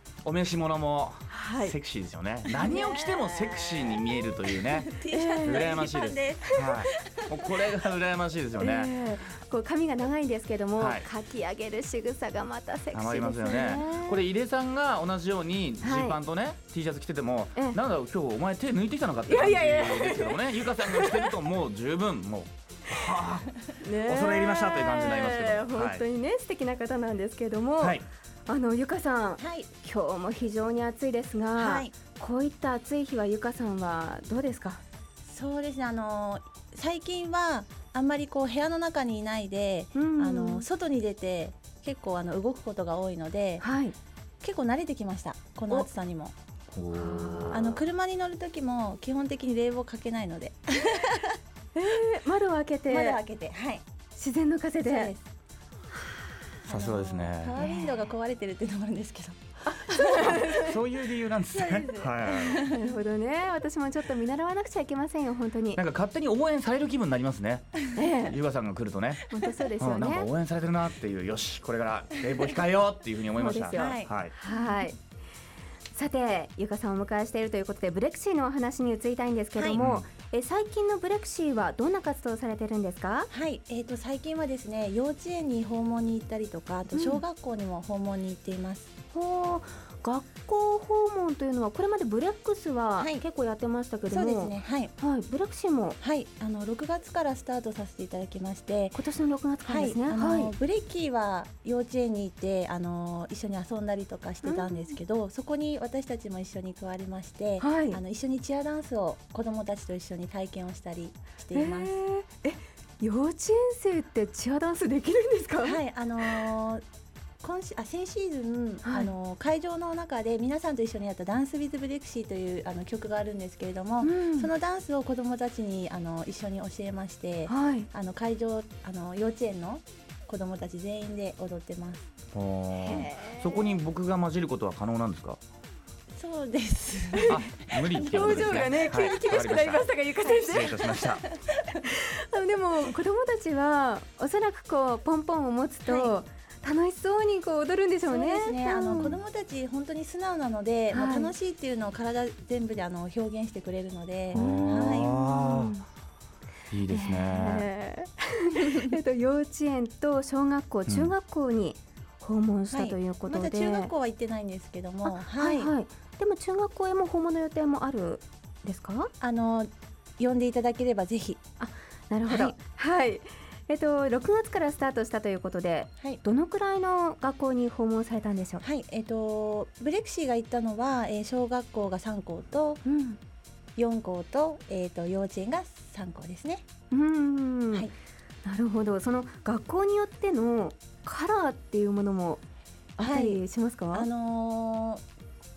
お召し物もはいセクシーですよね、何を着てもセクシーに見えるという ね T シャツ羨ましいですはい、もうこれが羨ましいですよね、ええこう髪が長いんですけども、はいかき上げる仕草がまたセクたシまりーまですすよよねね。これ井出さんが同じようにジーパンとね、T シャツ着てても、ええなんだろう今日お前手抜いてきたのかって感いじやいやいやですけど もね、ゆかさんが着てるともう十分もうね恐れ入りましたという感じになりますけど本当にね、素敵な方なんですけども、はい、あのゆかさん、はい、今日も非常に暑いですが、はい、こういった暑い日はゆかさんはどうですか。そうですね。あの最近はあんまりこう部屋の中にいないで、うんあの外に出て結構あの動くことが多いので、はい、結構慣れてきました。この暑さにも。おーあの車に乗る時も基本的に冷房かけないので、え窓を開けて、窓開けて、はい。自然の風そうで。ですさすがですねあのパワーウィンドウが壊れてるっていうのもあるんですけど。そういう理由なんですそうねですはいなるほどね、私もちょっと見習わなくちゃいけませんよ、本当にな。んか勝手に応援される気分になります ねええゆかさんが来るとね本当そうですようんなんかね。応援されてるなっていうよしこれから冷房控えようっていうふうに思いましたそうですよはいはいはい。さて、ゆかさんをお迎えしているということで、ブレクシーのお話に移りたいんですけども、はいえ最近のブレクシーはどんな活動をされてるんですか？はい、えー、と最近はですね幼稚園に訪問に行ったりとかあと小学校にも訪問に行っています、ほう、学校訪問というのはこれまでブレックスははい結構やってましたけどそうも、ですねはいはい、ブレクシーもはい、あの6月からスタートさせていただきまして、今年の6月かはらい、ですね。あのはい。ブレッキーは幼稚園にいて、あの一緒に遊んだりとかしてたんですけど、そこに私たちも一緒に加わりまして、はいあの一緒にチアダンスを子どもたちと一緒に体験をしたりしています。えーえ幼稚園生ってチアダンスできるんですか？はい、あのー今しあ先シーズン、はいあのー会場の中で皆さんと一緒にやった「ダンス・ウィズ・ブレクシー」というあの曲があるんですけれども、うんそのダンスを子どもたちにあの一緒に教えまして、はい。あの会場あの幼稚園の子供たち全員で踊ってます。おーそこに僕が混じることは可能なんですかそうです。 あ無理ってこと表です情がね、はい急に厳しくなりましたが、ゆか先生失。礼いたしま したあのでも子供たちはおそらくこうポンポンを持つとは楽しそうにこう踊るんでしょそううね。ですね。あのうん子供たち本当に素直なので、はいもう楽しいっていうのを体全部であの表現してくれるので、あはうんーいいですね えーえっと幼稚園と小学校、中学校に訪問したはいというこい。とで、まだ中学校は行ってないんですけども、あはいはい。はい。でも中学校へも訪問の予定もあるんですか？あの呼んでいただければぜひ。なるほど。ははいい。えっと6月からスタートしたということで、はい。どのくらいの学校に訪問されたんでしょう？はい、えっ、とブレクシーが行ったのは、えー小学校が3校とうん。 4校と,、えー、と幼稚園が3校ですね。うん、はいなるほどその学校によってのカラーっていうものもあったりしますか、あのー